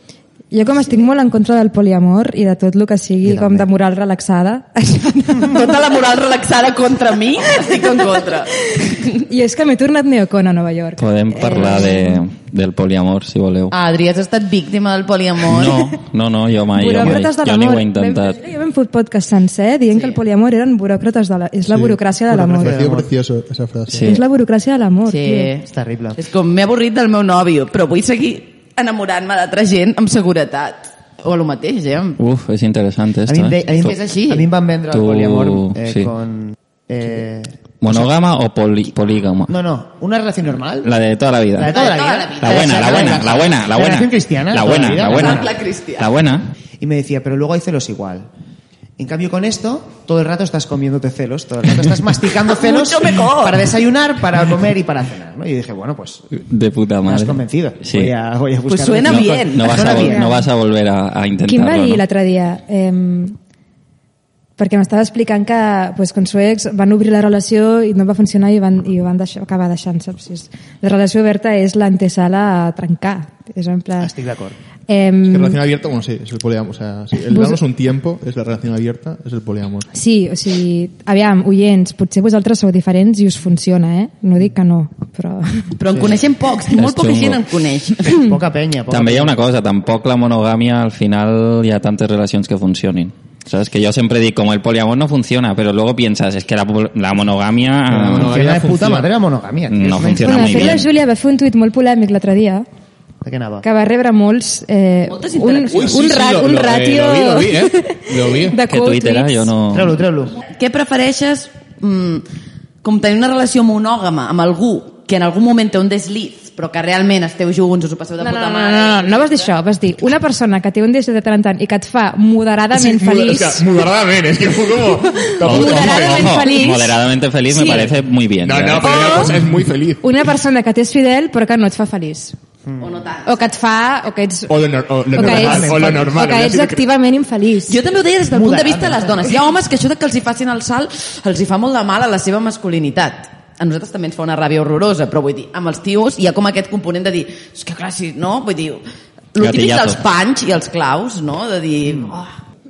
Jo com estic molt en contra del poliamor i de tot el que sigui com de moral relaxada, això no. Tota la moral relaxada contra mi, estic en contra. I és que m'he tornat neocon a Nova York. Podem parlar de, del poliamor, si voleu. Ah, Adri, has estat víctima del poliamor. No, no, no, jo mai, jo mai. buròcrates de Jo ni ho l'amor. he intentat. Vam, jo vam fer un podcast sencer dient sí. que el poliamor eren buròcrates de la, és la Sí, burocràcia de burocràcia l'amor. de l'amor. precioso esa frase. Sí. És la burocràcia de l'amor, Sí. tio. És terrible. És com, m'he avorrit del meu nòvio, però vull seguir enamorant-me d'altra gent amb seguretat. O el mateix, eh? Uf, és interessant, A esto, mi, em de, eh? a, mi, És així. a mi em van vendre el Tu- poliamor eh, sí. con... Eh, Monogama o poli, polígama? no, no, una relación normal. La de toda la vida. La de toda la vida. La buena, la buena, la buena, la buena. relación cristiana. La toda buena, vida. la buena. La cristiana. La buena. Y me decía, pero luego hay celos igual. En cambio, con esto, todo el rato estás comiéndote celos, todo el rato estás masticando celos Mucho mejor. para desayunar, para comer y para cenar. ¿no? Y dije, bueno, pues De puta me has madre. convencido. Sí. Voy, a, voy a buscar. Pues suena no, bien. No vas, a, Suena vol- bien. no vas a volver a, a Qui em va intentarlo, dir ¿no? l'altre dia? Eh, perquè m'estava explicant que pues, con su ex van obrir la relació i no va funcionar i van, i van deixar, acabar deixant, saps? És, la relació oberta és l'antesala a trencar. És en plan... Estic d'acord. Que Eh, relación abierta, bueno, sí, es el poliamor. O sea, sí, el Pues- darnos un tiempo es la relación abierta, es el poliamor. Sí, o sigui, aviam, oients, potser vosaltres sou diferents i us funciona, eh? No dic que no, però... Però en coneixem pocs, molt poca xungo. gent en coneix. Poca peña. Poca També hi ha una cosa, tampoc la monogàmia al final hi ha tantes relacions que funcionin. Saps? Que jo sempre dic, com el poliamor no funciona, però luego piensas, es que la, la monogàmia... Però la eh, monogàmia Funciona de puta funciona. madre la monogamia. tío. No Es una funciona. Bueno, de muy fet, la bien. Júlia va fer un tuit molt polèmic l'altre dia inf- ¿De qué nada? que va rebre molts... Eh, Moltes un, interaccions. un, ra lo- un lo- eh, ratio... Lo vi, lo vi, ¿eh? Lo vi. De que quote Twitter, eh, tweets. jo no... Treu-lo, treu-lo. Què prefereixes mm, com tenir una relació monògama amb algú que en algun moment té un desliz, però que realment esteu junts, us ho passeu de No, no, puta no, no, mare... no, no, no vas dir això, vas dir una persona que té un desig de tant en tant i que et fa moderadament Sí, moder- feliç... o sea, moderadamente, es que fue como... Tampoco- Moderadamente Ojo, feliz. Moderadamente feliz me Sí. parece muy bien. No, no, la verdad. pero Oh. una cosa es muy feliz. Una persona que t'és fidel però que no et fa feliç. O no tant. O que et fa... O que ets... O lo, nor- o lo o que normal, ets, o lo normal. o que voy a ets decir que- activament infeliç. Mm. Jo també ho deia des del punt de vista de les dones. Hi ha homes que això de que els hi facin el salt els hi fa molt de mal a la seva masculinitat. A nosaltres també ens fa una ràbia horrorosa, però vull dir, amb els tios hi ha com aquest component de dir, és que clar, si no, vull dir, el típic Gatillazo. dels panys i els claus, no?, de dir... Oh,